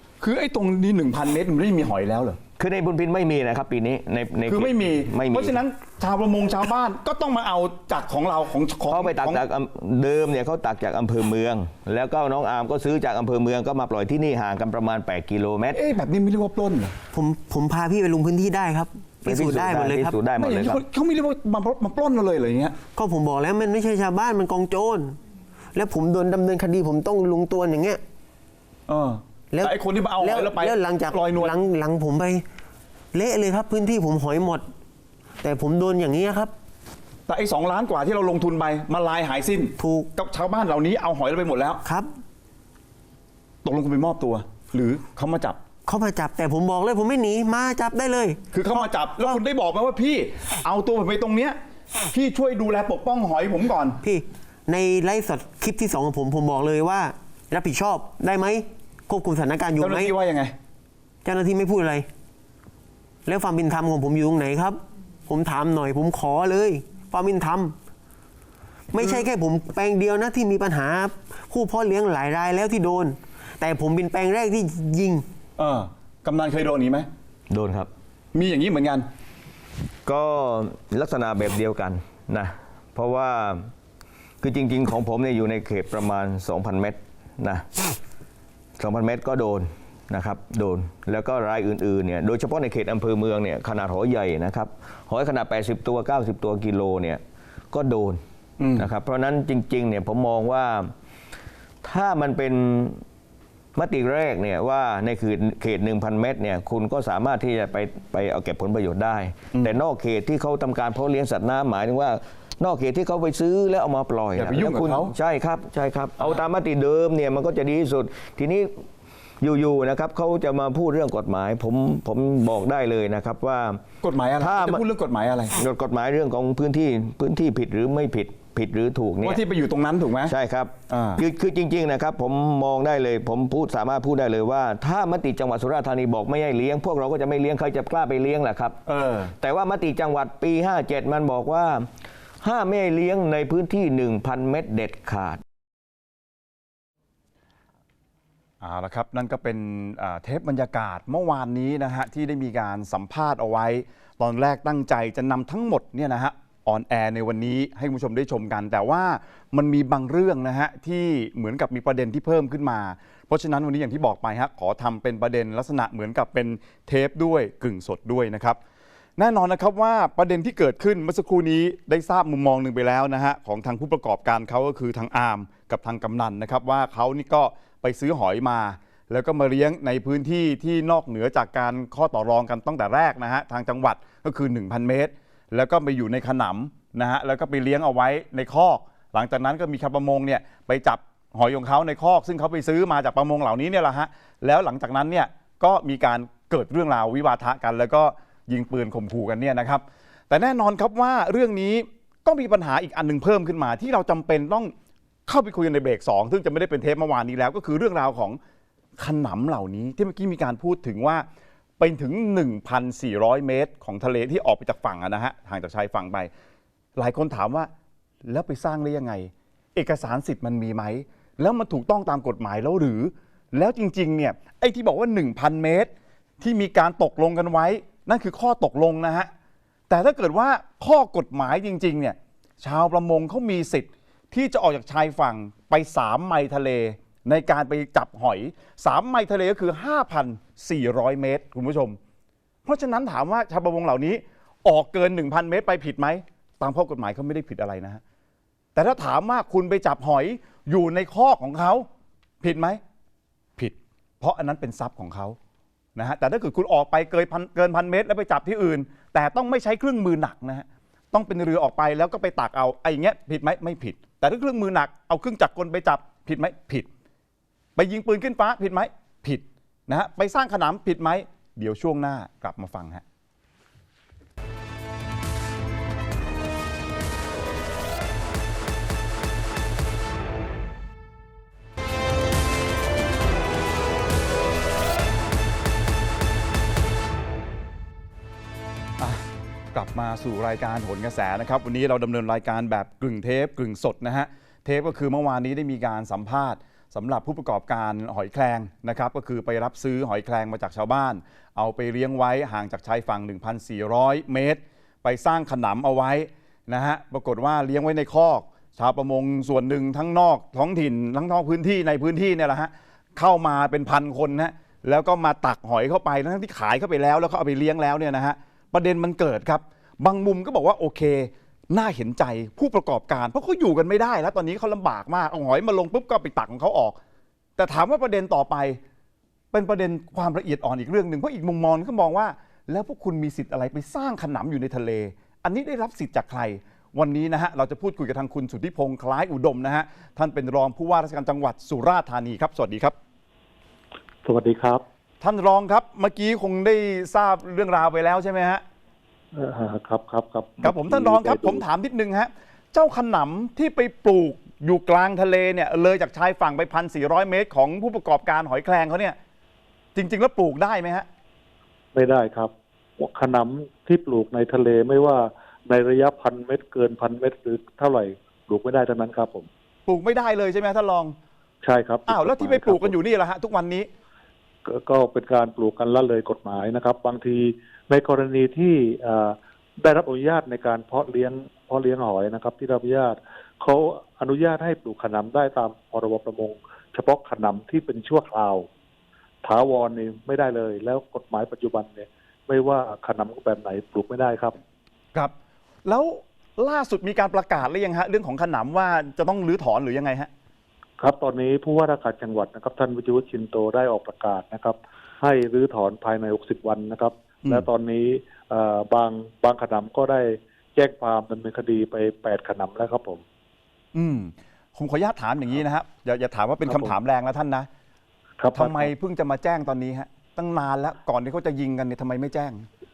คือไอ้ตรงนี้หนึ่งพันเมตรมันไม่มีหอยแล้วเหรอ คือในบุญพินไม่มีนะครับปีนี้ในในคือไม่มี ไม่มีเพราะฉะนั้นชาวประมงชาวบ้านก็ต้องมาเอาจากของเราของของเขาไปตักของจากอำเดิมเนี่ยเขาตักจากอำเภอเมือง แล้วก็น้องอาร์มก็ซื้อจากอำเภอเมืองก็มาปล่อยที่นี่ห่างกันประมาณ 8 กิโลเมตรเอ๊ะแบบนี้ไม่เรียกว่าปล้นเหรอผมผมพาพี่ไปลงพื้นที่ได้ครับพิสูจน์ได้หมดเลยครับพิสูจน์ได้หมไม่ดอเลย่างยนี้ครับเขาไม่เรียกว่ามามาปล้นเราเลยเหรออย่างเงี้ยก็ผมบอกแล้วมันไม่ใช่ชาวบ้านมันกองโจรแล้วผมโดนดำเนินคดีผมต้องลุงตัวอย่างเงี้ยเออ แล้วแต่ไอ้คนที่มาเอาหอยแล้วไปแล้วหลังจากลอยนวลหลังหลังผมไป เละเลยครับ พื้นที่ผมหอยหมด แต่ผมโดนอย่างนี้ยครับ แต่ไอ้สองล้านกว่าที่เราลงทุนไปมาลายหายสิ้นถูกกับชาวบ้านเหล่านี้เอาหอยเราไปหมดแล้วครับตกลงคุณไปมอบตัว หรือเขามาจับเขามาจับแต่ผมบอกเลยผมไม่หนีมาจับได้เลย คือเขามาจับแล้วคุณได้บอกไหมว่าพี่ เอาตัวผมไปตรงเนี้ยพี่ช่วยดูแลปกป้องหอยผมก่อน พี่ ในไลฟ์สดคลิปที่สองของผมผมบอกเลยว่า รับผิดชอบได้ไหม ควบคุมสถานการณ์อยู่เจ้าหไหมน้าที่ว่ายังไง เจ้าหน้าที่ไม่พูดอะไร แล้วความเป็นธรรมของผมอยู่ตรงไหนครับ ผมถามหน่อย ผมขอเลย ความเป็นธรรมไม่ใช่แค่ผมแปลงเดียวนะที่มีปัญหา ผู้เพ่อเลี้ยงหลายรายแล้วที่โดน แต่ผมเป็นแปลงแรกที่ยิง เออกำนันเคยโดนอย่างนี้ไหมโดนครับ มีอย่างนี้เหมือนกัน ก็ลักษณะแบบเดียวกันนะเพราะว่าคือจริง ๆ ของผมเนี่ยอยู่ในเขตประมาณ 2,000 เมตรนะ 2,000 เมตรก็โดนนะครับโดนแล้วก็รายอื่นๆเนี่ยโดยเฉพาะในเขตอำเภอเมืองเนี่ยขนาดหอยใหญ่นะครับหอยขนาด 80 ตัว 90 ตัวกิโลเนี่ยก็โดนนะครับเพราะนั้นจริงๆเนี่ยผมมองว่าถ้ามันเป็นมติแรกเนี่ยว่าในเขตเขต 1,000 เมตรเนี่ยคุณก็สามารถที่จะไปไปเอาเก็บผลประโยชน์ได้ แต่นอกเขตที่เขาทำการเพาะเลี้ยงสัตว์น้ำหมายถึงว่า นอกเขตที่เขาไปซื้อแล้วเอามาปล่อยอย่าไปยุ่งกับแล้วคุณเขา ใช่ครับใช่ครับ เอาตามมติเดิมเนี่ยมันก็จะดีที่สุด ทีนี้อยู่ๆนะครับเขาจะมาพูดเรื่องกฎหมาย ผมผมบอกได้เลยนะครับว่า กฎหมายอะไรถ้า จะพูดเรื่องกฎหมายอะไรกฎหมายเรื่องของพื้นที่พื้นที่ผิดหรือไม่ผิดผิดหรือถูกเนี่ย ว่าที่ไปอยู่ตรงนั้นถูกไหม ใช่ครับอ่า คือคือจริง ๆ นะครับ ผมมองได้เลย ผมพูดสามารถพูดได้เลยว่า ถ้ามติจังหวัดสุราษฎร์ธานีบอกไม่ให้เลี้ยง พวกเราก็จะไม่เลี้ยงใครจะกล้าไปเลี้ยงล่ะครับ เออ แต่ว่ามติจังหวัดปี 57 มันบอกว่า ห้ามไม่เลี้ยงในพื้นที่ 1,000 เมตรเด็ดขาดเอาละครับนั่นก็เป็นเทปบรรยากาศเมื่อวานนี้นะฮะที่ได้มีการสัมภาษณ์เอาไว้ ตอนแรกตั้งใจจะนำทั้งหมดเนี่ยนะฮะออนแอร์ในวันนี้ให้คุณผู้ชมได้ชมกัน แต่ว่ามันมีบางเรื่องนะฮะที่เหมือนกับมีประเด็นที่เพิ่มขึ้นมา เพราะฉะนั้นวันนี้อย่างที่บอกไปฮะขอทำเป็นประเด็นลักษณะเหมือนกับเป็นเทปด้วยกึ่งสดด้วยนะครับ แน่นอนนะครับว่าประเด็นที่เกิดขึ้นเมื่อสักครู่นี้ได้ทราบมุมมองหนึ่งไปแล้วนะฮะของทางผู้ประกอบการเขาก็คือทางอาร์มกับทางกำนันนะครับว่าเขานี่ก็ไปซื้อหอยมา แล้วก็มาเลี้ยงในพื้นที่ที่นอกเหนือจากการข้อต่อรองกันตั้งแต่แรกนะฮะทางจังหวัดก็คือ 1,000 เมตร แล้วก็ไปอยู่ในขนำนะฮะแล้วก็ไปเลี้ยงเอาไว้ในคอก หลังจากนั้นก็มีชาวประมงเนี่ยไปจับหอยของเขาในคอก ซึ่งเขาไปซื้อมาจากประมงเหล่านี้เนี่ยแหละฮะแล้วหลังจากนั้นเนี่ยก็มีการเกิดเรื่องราววิวาทะกัน แล้วก็ ยิงปืนข่มขู่กันเนี่ยนะครับ แต่แน่นอนครับว่าเรื่องนี้ก็มีปัญหาอีกอันหนึงเพิ่มขึ้นมา ที่เราจำเป็นต้องเข้าไปคุยกันในเบรกสองซึ่งจะไม่ได้เป็นเทปเมื่อวานนี้แล้ว ก็คือเรื่องราวของขนำเหล่านี้ที่เมื่อกี้มีการพูดถึงว่าเป็นถึง 1,400 เมตร ของทะเลที่ออกไปจากฝั่งนะฮะห่างจากชายฝั่งไป หลายคนถามว่าแล้วไปสร้างได้ยังไง เอกสารสิทธิ์มันมีไหม แล้วมันถูกต้องตามกฎหมายแล้วหรือ แล้วจริงๆเนี่ยไอ้ที่บอกว่า 1,000 เมตร ที่มีการตกลงกันไว้ นั่นคือข้อตกลงนะฮะแต่ถ้าเกิดว่าข้อกฎหมายจริง ๆ เนี่ย ชาวประมงเขามีสิทธิ์ที่จะออกจากชายฝั่งไป3ไมล์ทะเล ในการไปจับหอย3ไมล์ทะเลก็คือ 5,400 เมตร คุณผู้ชม เพราะฉะนั้นถามว่าชาวประมงเหล่านี้ออกเกิน 1,000 เมตรไปผิดไหมตามข้อกฎหมายเขาไม่ได้ผิดอะไรนะฮะแต่ถ้าถามว่าคุณไปจับหอยอยู่ในคอกของเขาผิดไหมผิด เพราะอันนั้นเป็นทรัพย์ของเขา นะฮะแต่ถ้าเกิดคุณออกไปเกินพันเกินพันเมตร แล้วไปจับที่อื่น แต่ต้องไม่ใช้เครื่องมือหนักนะฮะต้องเป็นเรือออกไปแล้วก็ไปตักเอาไอ้อย่างเงี้ยผิดไหมไม่ผิด แต่ถ้าเครื่องมือหนักเอาเครื่องจักรกลไปจับผิดไหมผิด ไปยิงปืนขึ้นฟ้าผิดไหมผิดนะฮะไปสร้างขนามผิดไหมเดี๋ยวช่วงหน้ากลับมาฟังฮะอะ มาสู่รายการโหนกระแสนะครับ วันนี้เราดำเนินรายการแบบกึ่งเทปกึ่งสดนะฮะเทปก็คือเมื่อวานนี้ได้มีการสัมภาษณ์สำหรับผู้ประกอบการหอยแครงนะครับก็คือไปรับซื้อหอยแครงมาจากชาวบ้าน เอาไปเลี้ยงไว้ห่างจากชายฝั่ง 1,400 เมตร ไปสร้างขนำเอาไว้นะฮะปรากฏว่าเลี้ยงไว้ในคอก ชาวประมงส่วนหนึ่งทั้งนอกท้องถิ่นทั้งนอกพื้นที่ในพื้นที่เนี่ยแหละฮะเข้ามาเป็นพันคนนะแล้วก็มาตักหอยเข้าไปทั้งที่ขายเข้าไปแล้วแล้วเขาเอาไปเลี้ยงแล้วเนี่ยนะฮะประเด็นมันเกิดครับ บางมุมก็บอกว่าโอเค น่าเห็นใจผู้ประกอบการ เพราะเขาอยู่กันไม่ได้แล้วตอนนี้เขาลำบากมากเอาหอยมาลงปุ๊บก็ไปตักของเขาออก แต่ถามว่าประเด็นต่อไป เป็นประเด็นความละเอียดอ่อนอีกเรื่องหนึ่งเพราะอีกมุมมองก็มองว่า แล้วพวกคุณมีสิทธิ์อะไรไปสร้างขนำอยู่ในทะเล อันนี้ได้รับสิทธิ์จากใคร วันนี้นะฮะเราจะพูดคุยกับทางคุณสุทธิพงษ์คล้ายอุดมนะฮะท่านเป็นรองผู้ว่าราชการจังหวัดสุราษฎร์ธานีครับสวัสดีครับ สวัสดีครับ ท่านรองครับเมื่อกี้คงได้ทราบเรื่องราวไปแล้วใช่ไหมฮะ เอ่อครับครับครับครับผมท่านรองครับได้ดูผมถามนิดนึงฮะเจ้าขนำที่ไปปลูกอยู่กลางทะเลเนี่ยเลยจากชายฝั่งไปพันสี่ร้อยเมตร ของผู้ประกอบการหอยแครงเขาเนี่ย จริง ๆ แล้วปลูกได้ไหมฮะไม่ได้ครับขนำที่ปลูกในทะเลไม่ว่าในระยะพันเมตรเกินพันเมตร หรือเท่าไหร่ปลูกไม่ได้ทั้งนั้นครับผม ปลูกไม่ได้เลยใช่ไหมท่านรองใช่ครับอ้าวแล้วที่ไปปลูกกันอยู่นี่แหละฮะทุกวันนี้ ก็เป็นการปลูกกันละเลยกฎหมายนะครับ บางทีในกรณีที่ได้รับอนุญาตในการเพาะเลี้ยงเพาะเลี้ยงหอยนะครับ ที่รับอนุญาตเขาอนุญาตให้ปลูกขนำได้ตามพรบประมง เฉพาะขนำที่เป็นชั่วคราวถาวรนี่ไม่ได้เลย แล้วกฎหมายปัจจุบันเนี่ย ไม่ว่าขนำแบบไหนปลูกไม่ได้ครับ ครับ แล้วล่าสุดมีการประกาศหรือยังฮะเรื่องของขนำว่าจะต้องรื้อถอนหรือยังไงฮะ ครับตอนนี้ผู้ว่าราชการจังหวัดนะครับ ท่านวิจวุฒิชินโตได้ออกประกาศนะครับ ให้รื้อถอนภายใน 60 วันนะครับอืมและตอนนี้เอ่อบางบางขนำก็ได้แจ้งความดำเนินคดีไป 8 ขนำแล้วครับผม อืมผมขออนุญาตถามอย่างนี้นะครับอย่าอย่าถามว่าเป็นคคำรับผมถามแรงนะท่านนะครับทำไมเพิ่งจะมาแจ้งตอนนี้ฮะ ตั้งนานแล้วก่อนที่เขาจะยิงกันเนี่ยทำไมไม่แจ้ง